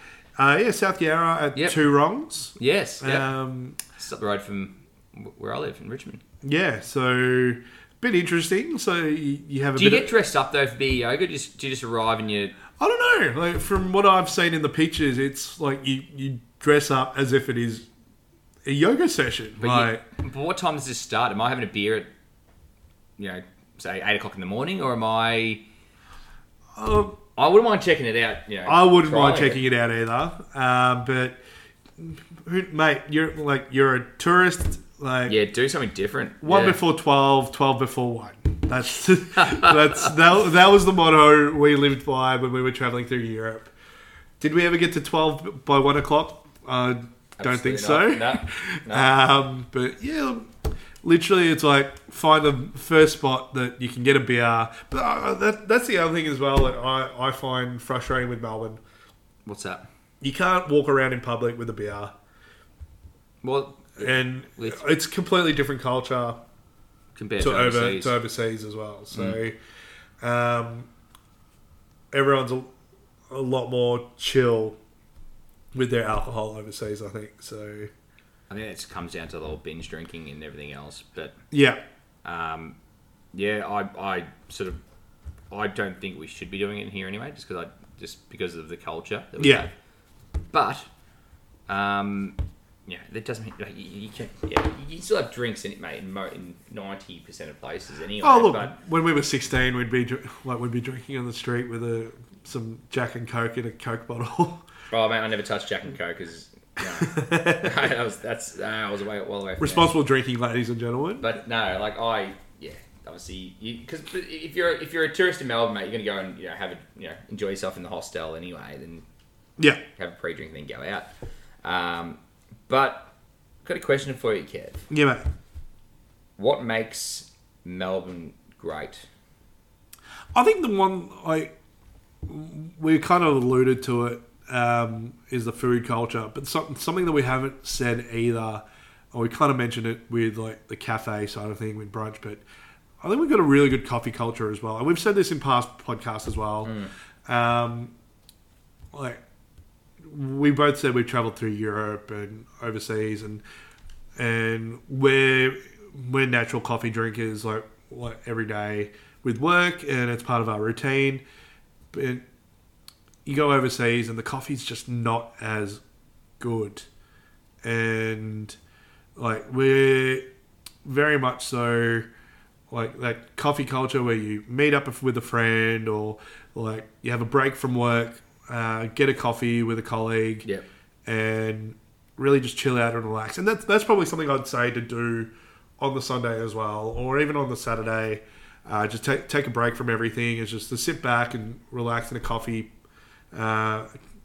Uh, yeah, South Yarra at Yep. Two Wrongs. Yes, yeah. Um, It's up the road from wh- where I live in Richmond. yeah, so bit interesting. So you, you have a Do you bit of- get dressed up though for beer yoga? Just do you just arrive and you? I don't know. Like from what I've seen in the pictures, it's like you you dress up as if it is a yoga session. But, like you, but what time does this start? Am I having a beer at, you know, say eight o'clock in the morning, or am I? uh, I wouldn't mind checking it out. You know, I wouldn't mind trying checking it out either. Um, but who- mate, you're like you're a tourist. Like Yeah, do something different. one yeah. before 12, 12 before one. That's that's that, that was the motto we lived by when we were traveling through Europe. Did we ever get to twelve by one o'clock? I don't think so. Absolutely not. No, no. Um, but yeah, literally, it's like find the first spot that you can get a beer. But uh, that, that's the other thing as well that I, I find frustrating with Melbourne. What's that? You can't walk around in public with a beer. Well, and With- it's completely different culture compared to, to over overseas. Mm. to overseas as well. So um, everyone's a, a lot more chill with their alcohol overseas. I think so. I mean, it comes down to the whole binge drinking and everything else. But Yeah, yeah, I, I sort of, I don't think we should be doing it here anyway, just because I, just because of the culture. That we yeah. have. But, um, yeah, that doesn't. Like, you, you can, yeah, you can still have drinks in it, mate. In mo- in ninety percent of places, anyway. Oh look, but, when we were sixteen, we'd be dr- like we'd be drinking on the street with a some Jack and Coke in a Coke bottle. oh man, I never touched Jack and Coke because. No, that was that's no, I was away well away. From that. Responsible drinking, ladies and gentlemen. But no, like I, yeah, obviously, because if you're if you're a tourist in Melbourne, mate, you're gonna go and you know have a you know enjoy yourself in the hostel anyway, then Yeah, have a pre-drink, and then go out. Um, but I've got a question for you, Kev. yeah, mate. What makes Melbourne great? I think the one I we kind of alluded to it um, is the food culture, but something something that we haven't said either, or we kind of mentioned it with like the cafe side of thing with brunch, but I think we've got a really good coffee culture as well, and we've said this in past podcasts as well. Um, like we both said we've traveled through Europe and overseas, and and we're we're natural coffee drinkers like like every day with work, and it's part of our routine. But you go overseas, and the coffee's just not as good, and like we're very much so like that coffee culture where you meet up with a friend or like you have a break from work uh, get a coffee with a colleague Yep. and really just chill out and relax. And that's that's probably something I'd say to do on the Sunday as well, or even on the Saturday. Uh, just take take a break from everything. It's just to sit back and relax in a coffee uh,